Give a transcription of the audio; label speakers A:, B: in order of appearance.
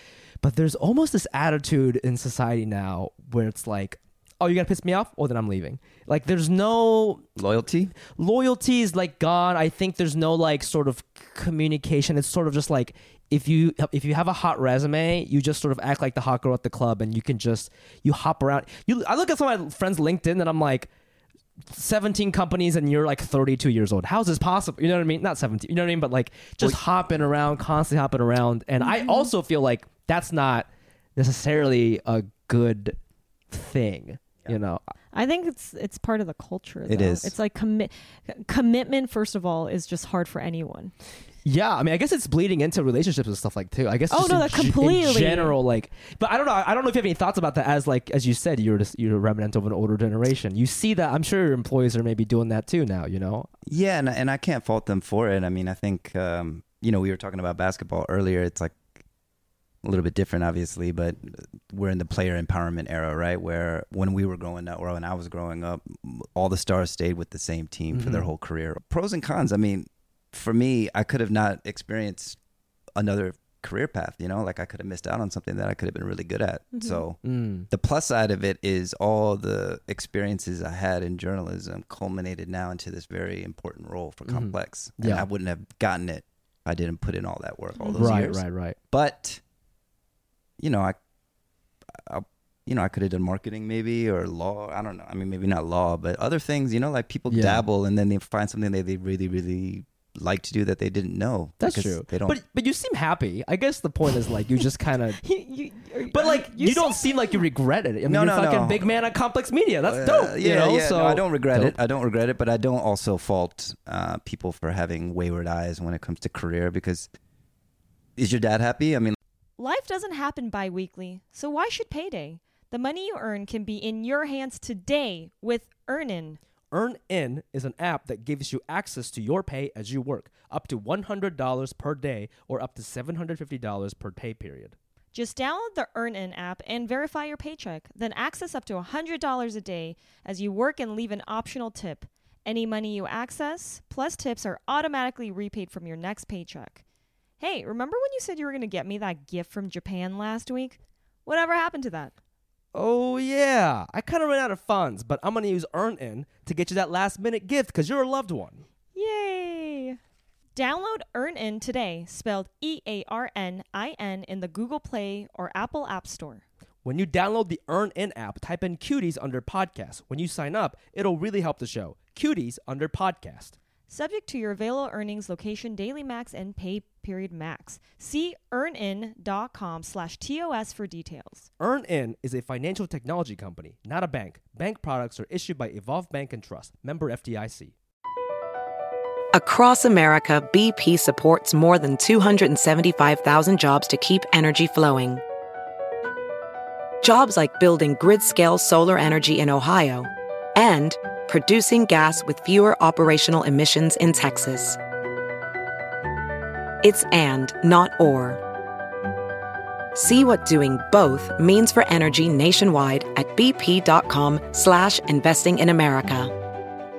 A: But there's almost this attitude in society now where it's like, oh, you're gonna piss me off? Well, then I'm leaving. Like, there's no
B: Loyalty.
A: loyalty is like gone. I think there's no like sort of communication. It's sort of just like if you if you have a hot resume, you just sort of act like the hot girl at the club, and you can just you hop around. You I look at some of my friends' LinkedIn, and I'm like. 17 companies and you're like 32 years old. How's this possible? You know what I mean? Not 17. You know what I mean? But like just hopping around, constantly hopping around. And I also feel like that's not necessarily a good thing. You know,
C: I think it's it's part of the culture.
B: It
C: though.
B: is.
C: It's like commit commitment. First of all, is just hard for anyone.
A: Yeah, I mean, I guess it's bleeding into relationships and stuff like too. I guess.
C: Oh,
A: just
C: no,
A: in
C: that
A: ge- in
C: completely.
A: general, like, but I don't know. I don't know if you have any thoughts about that. As like, as you said, you're just you're a remnant of an older generation. You see that. I'm sure your employees are maybe doing that too now. You know.
B: Yeah, and and I can't fault them for it. I mean, I think um, you know we were talking about basketball earlier. It's like a little bit different, obviously, but we're in the player empowerment era, right? Where when we were growing up, or when I was growing up, all the stars stayed with the same team for their
A: Mhm.
B: whole career. Pros and cons. I mean, for me, I could have not experienced another career path. You know, like I could have missed out on something that I could have been really good at.
C: Mhm.
B: So
A: Mm.
B: the plus side of it is all the experiences I had in journalism culminated now into this very important role for
A: Mhm.
B: Complex. And
A: Yeah.
B: I wouldn't have gotten it if I didn't put in all that work all those
A: Right,
B: years.
A: right, right.
B: But you know, I, I you know, I could have done marketing maybe or law. I don't know. I mean, maybe not law, but other things, you know, like people
A: Yeah.
B: dabble and then they find something that they really really like to do that they didn't know.
A: That's
B: because
A: true.
B: They don't
A: But but you seem happy. I guess the point is like you just kind of.
C: You- you- are-
A: But like you,
C: seem-
A: don't seem like you regret it. I mean,
B: No,
A: you're
B: no,
A: fucking
B: no.
A: big man at Complex Media. That's
B: Uh,
A: dope.
B: yeah,
A: you know?
B: yeah.
A: So
B: no, I don't regret
A: Dope.
B: it. I don't regret it, but I don't also fault uh, people for having wayward eyes when it comes to career because is your dad happy? I mean,
C: Life doesn't happen bi weekly, so why should payday? The money you earn can be in your hands today with Earnin.
A: EarnIn is an app that gives you access to your pay as you work, up to $100 per day or up to $750 per pay period.
C: Just download the EarnIn app and verify your paycheck, then access up to $100 a day as you work and leave an optional tip. Any money you access plus tips are automatically repaid from your next paycheck. Hey, remember when you said you were going to get me that gift from Japan last week? Whatever happened to that?
A: Oh yeah, I kind of ran out of funds, but I'm going to use EarnIn to get you that last minute gift cuz you're a loved one.
C: Yay! Download EarnIn today, spelled E A R N I N, in the Google Play or Apple App Store.
A: When you download the EarnIn app, type in cuties under podcast. When you sign up, it'll really help the show. Cuties under podcast.
C: Subject to your available earnings, location, daily max, and pay period max. See earnin.com slash TOS for details.
A: EarnIn is a financial technology company, not a bank. Bank products are issued by Evolve Bank and Trust, member FDIC.
D: Across America, BP supports more than 275,000 jobs to keep energy flowing. jobs like building grid-scale solar energy in Ohio and producing gas with fewer operational emissions in Texas. It's and, not or. See what doing both means for energy nationwide at bp.com slash investing in America.